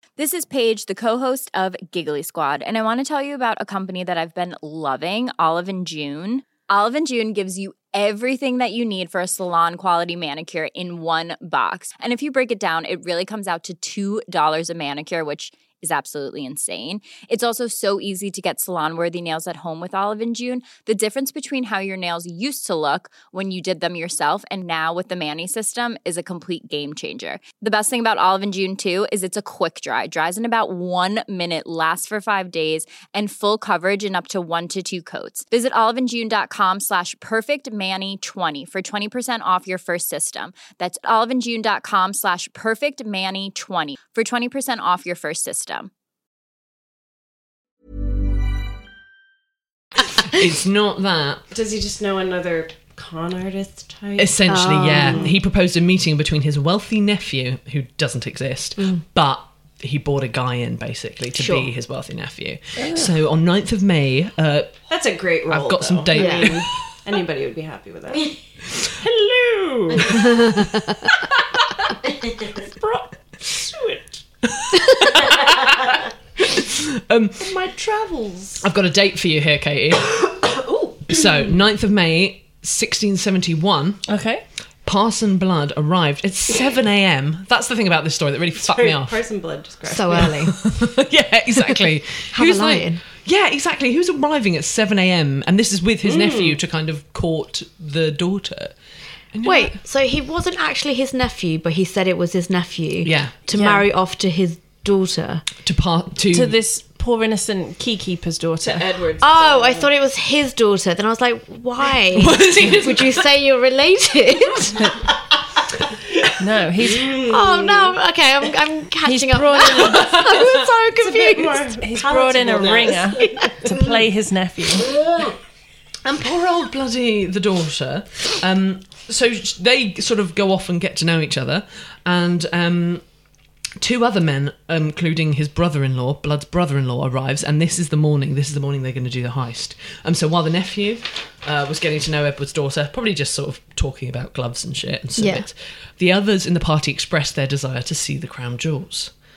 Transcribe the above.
This is Paige, the co-host of Giggly Squad, and I want to tell you about a company that I've been loving, Olive and June. Olive and June gives you everything that you need for a salon quality manicure in one box. And if you break it down, it really comes out to $2 a manicure, which is absolutely insane. It's also so easy to get salon worthy nails at home with Olive and June. The difference between how your nails used to look when you did them yourself and now with the Manny system is a complete game changer. The best thing about Olive and June, too, is it's a quick dry. It dries in about one minute, lasts for five days, and full coverage in up to one to two coats. Visit oliveandjune.com slash perfectmanny20 for 20% off your first system. That's oliveandjune.com slash perfectmanny20 for 20% off your first system. it's not that. Does he just know another con artist type? Essentially, yeah. He proposed a meeting between his wealthy nephew, who doesn't exist, but he bought a guy in basically to be his wealthy nephew. So on 9th of May, uh, That's a great role. I've got some though. date. I mean, anybody would be happy with that. Hello! Brought to it. um, my travels. I've got a date for you here, Katie. so 9th of May, 1671. Okay. Parson Blood arrived at 7 a.m. That's the thing about this story that really fucked me off. Parson Blood just grabbed. So early. yeah, exactly. Have a lion. Yeah, exactly. Who's arriving at 7 a.m. and this is with Mm. his nephew to kind of court the daughter? And you're Wait, like, so he wasn't actually his nephew, but he said it was his nephew. Yeah. To marry off to his daughter. to part to, To this poor innocent key keeper's daughter. Edwards. Oh, I thought it was his daughter. Then I was like, why would you say you're related? No, he's oh no. Okay, I'm, I'm he's catching up. brought in a, I'm so confused. he's brought in a ringer to play his nephew. and poor old bloody the daughter. Um, so sh- they sort of go off and get to know each other, and um, two other men, um, including his brother-in-law, Blood's brother-in-law, arrives, and this is the morning. This is the morning they're going to do the heist. Um, so while the nephew uh, was getting to know Edward's daughter, probably just sort of talking about gloves and shit and Yeah. submits, the others in the party expressed their desire to see the crown jewels.